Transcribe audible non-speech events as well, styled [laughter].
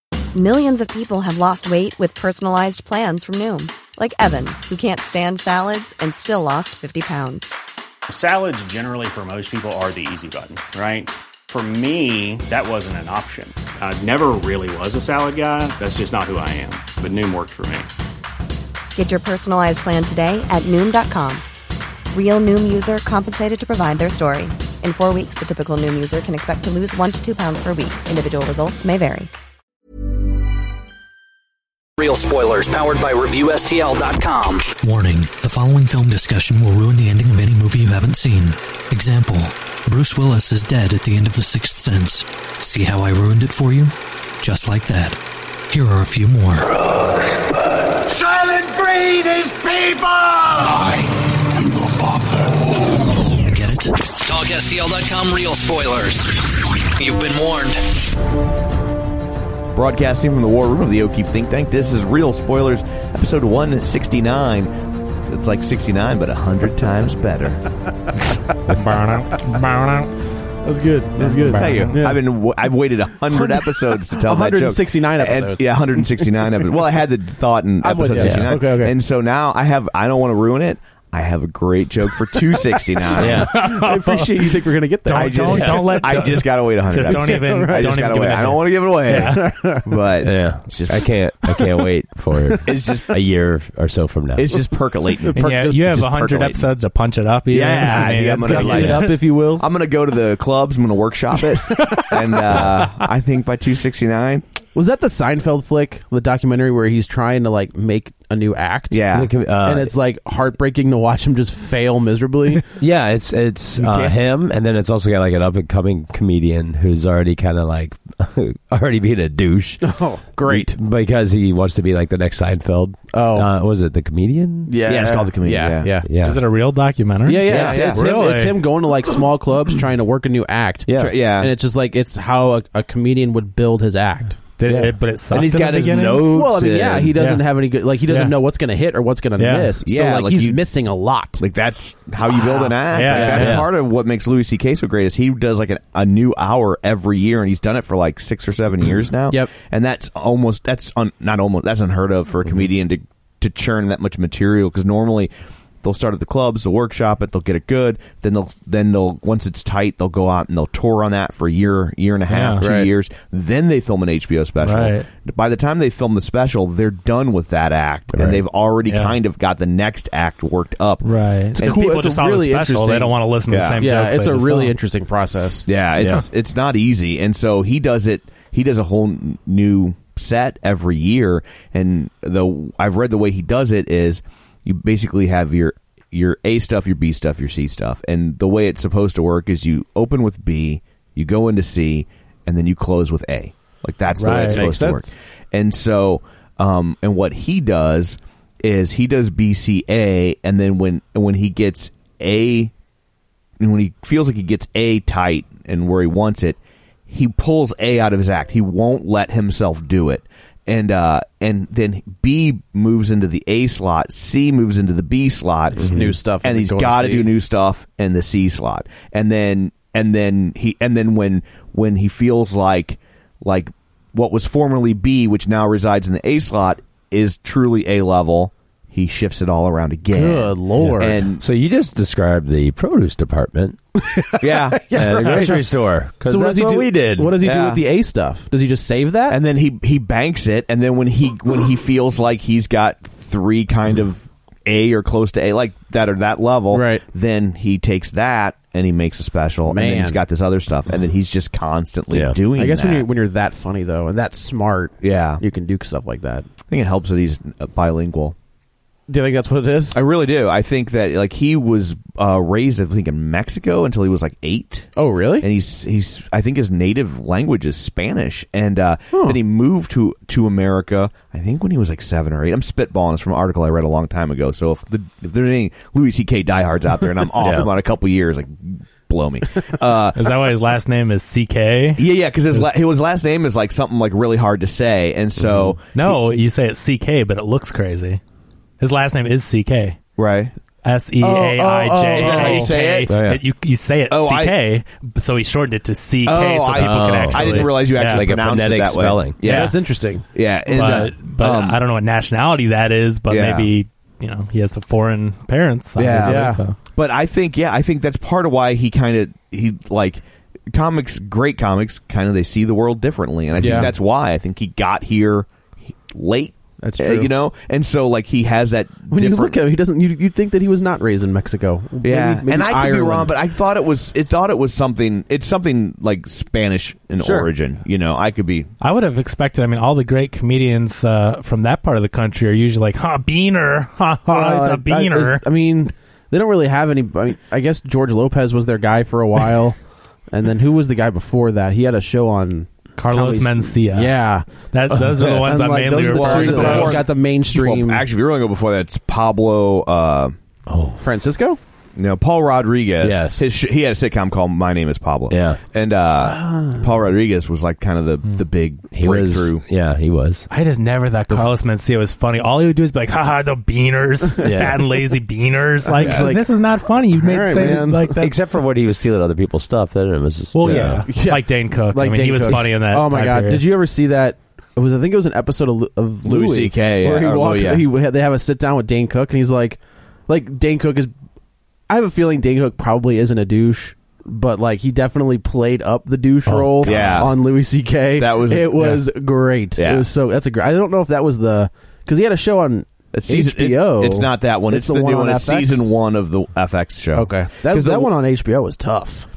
Millions of people have lost weight with personalized plans from Noom, like Evan, who can't stand salads and still lost 50 pounds. Salads, generally, for most people, are the easy button, right? For me, that wasn't an option. I never really was a salad guy. That's just not who I am. But Noom worked for me. Get your personalized plan today at Noom.com. Real Noom user compensated to provide their story. In four weeks, the typical Noom user can expect to lose one to two pounds per week. Individual results may vary. Real spoilers powered by ReviewSTL.com. Warning the following film discussion will ruin the ending of any movie you haven't seen. Example Bruce Willis is dead at the end of The Sixth Sense. See how I ruined it for you? Just like that. Here are a few more. Silent breed is people! Get it? TalkSTL.com real spoilers. You've been warned. Broadcasting from the war room of the O'Keefe Think Tank, this is Real Spoilers, episode 169. It's like 69, but 100 times better. That was good. That was good. Thank you. Yeah. I've been w- I've waited 100 episodes to tell that joke. 169 And- episodes. yeah, 169 episodes. Well, I had the thought [laughs] in I'm with episode you. 69. Yeah. Okay, okay. And so now I have I don't want to ruin it. I have a great joke for [laughs] 269. [laughs] I appreciate you think we're gonna get there. Don't- I just, don't let- I just gotta wait 100. Just don't episodes. even- I don't just even gotta give wait. it I don't away. want to give it away. [laughs] But Yeah, it's just I can't. I can't wait for [laughs] It's just a year or so from now. it's just percolating. And yeah, Just- you have just hundred percolating. episodes to punch it up. even. Yeah, I think I'm it's gonna got- like it up, if you will. I'm gonna go to the clubs. I'm gonna workshop it, and uh, I think by 269, Was that the Seinfeld flick, the documentary where he's trying to like make a new act? yeah, Look at me, uh, and it's like heartbreaking to watch him just fail miserably. yeah, it's it's uh, can't- him, and then it's also got like an up and coming comedian who's already kind of like [laughs] already being a douche. [laughs] oh, great! because he wants to be like the next Seinfeld. Oh. uh, was it the comedian? Yeah, Yeah, it's called The Comedian, Yeah, yeah. yeah, Yeah. Is it a real documentary? Yeah, yeah, Yeah, it's, yeah. it's him, it's Really? him going to like small [clears throat] clubs trying to work a new act. Yeah. Yeah. And it's just like it's how a, a comedian would build his act. Did, Yeah. It, but it sucked and he's in got the his beginning? notes. Well, I mean, and- yeah, he doesn't Yeah. have any good. Like he doesn't Yeah. know what's going to hit or what's going to Yeah. miss. Yeah, so like, like he's you- missing a lot. like that's how you build an act. Yeah, Like, yeah, that's yeah. part of what makes Louis C.K. so great is he does like an, a new hour every year, and he's done it for like six or seven Mm-hmm. years now. Yep. and that's almost that's un, not almost that's unheard of Mm-hmm. for a comedian to to churn that much material because normally. They'll start at the clubs, they'll workshop it, they'll get it good. Then they'll then they'll once it's tight, they'll go out and they'll tour on that for a year, year and a half, Yeah. two Right. years. Then they film an HBO special. Right. By the time they film the special, they're done with that act, and Right. they've already Yeah. kind of got the next act worked up. Right. It's And because cool- people it's just a saw really the special. They interesting- don't want to listen to Yeah. the same yeah, jokes. it's they a just really saw. interesting process. Yeah, it's it's not easy, and so he does it. He does a whole n- new set every year, and the I've read the way he does it is you basically have your your A stuff, your B stuff, your C stuff, and the way it's supposed to work is you open with B, you go into C, and then you close with A. Like that's the way it's Right. supposed Makes to work. sense. And so, um, and what he does is he does BCA, and then when when he gets A and when he feels like he gets A tight and where he wants it, he pulls A out of his act. He won't let himself do it. And uh, and then B moves into the A slot, C moves into the B slot, new stuff and that he's go to got to C. do new stuff in the C slot, and then and then he and then when when he feels like like what was formerly B, which now resides in the A slot, is truly A level, he shifts it all around again. Good lord. And So you just described the [laughs] produce department yeah, at a grocery store because So what does that's he what do? we did. What does he do Yeah. with the A stuff? Does he just save that? and then he he banks it and then when he when he feels like he's got three kind of a or close to a like that or that level Right. then he takes that and he makes a special and then he's Man. got this other stuff and then he's just constantly Yeah. doing I guess when that. you're when you're that funny though and that smart, yeah you can do stuff like that. i think it helps that he's uh, bilingual Do you think that's what it is? I really do. I think that like he was uh, raised, I think, in Mexico until he was like eight. Oh, really? And he's he's I think his native language is Spanish, and uh, then he moved to to America. I think when he was like seven or eight. I'm spitballing. It's from an article I read a long time ago. So if the if there's any Louis C.K. diehards out there, and [laughs] I'm off Yeah. about a couple years, like blow me. Uh, Is that why his last name is [laughs] CK? yeah, yeah, because his, la- his last name is like something like really hard to say, and so No, you say it's CK, but it looks crazy. His last name is CK. Right. S E A I J. Oh, oh, oh. Is that how you say it? Oh, yeah. It- You, you say it Oh, I- CK, b- so he shortened it to CK Oh, so I- people can oh. I actually. didn't realize you actually yeah. pronounced it that way. Yeah. that's interesting. Yeah, and, uh, but but um, I don't know what nationality that is, but Yeah. maybe you know he has a foreign parents. Yeah. obviously, Yeah. so. But I think yeah, I think that's part of why he kind of he like comics, great comics, kind of they see the world differently, and I Yeah. think that's why I think he got here late. That's uh, true. you know, and so like he has that When you different. look at him, he doesn't. You would think that he was not raised in Mexico. yeah, Maybe- maybe and I could be Ireland. wrong, but I thought it was it thought it was something. It's something like Spanish in Sure. origin. You know, I could be I would have expected. I mean, all the great comedians uh, from that part of the country are usually like, "Ha, beaner, ha, ha, Uh, Oh, it's a I- I, beaner." there's- I mean, they don't really have any. I, mean, I guess George Lopez was their guy for a while, and then who was the guy before that? He had a show on Carlos Comedy- Mencia. Yeah, That, those are the ones [laughs] And, I'm like, mainly those are the referring two to. that got the mainstream. Well, actually, if you really go before that, it's Pablo. Uh, Francisco. No, Paul Rodriguez. Yes. his sh- he had a sitcom called My Name Is Pablo. Yeah. Hmm. and uh, Paul Rodriguez was like kind of the the big He breakthrough. was. Yeah, he was. I just never thought Carlos Mencia was funny. All he would do is be like, haha, the [laughs] beaners, fat and lazy beaners. Like, Yeah. this is not funny. You made All right, say man. like that. Except for what he was stealing other people's stuff. Then it was just well, yeah. Yeah. like Dane Cook. I mean, Dane he was Cook. funny in that. Oh my time god! period. Did you ever see that? It was I think it was an episode of, Lu- of Louis Louis, CK, where yeah, he or walks. Louis, yeah. He they have a sit down with Dane Cook, and he's like, like Dane Cook is. I have a feeling Dane Cook probably isn't a douche, but like he definitely played up the douche role. God. Yeah. on Louis C.K. That was- it Oh, was great. Yeah. It was so that's a great. I don't know if that was the because he had a show on It's season, HBO. it's- it's not that one. It's, the, new on one. It's FX? season one of the FX show. Okay, that, that Because the- one on HBO was tough.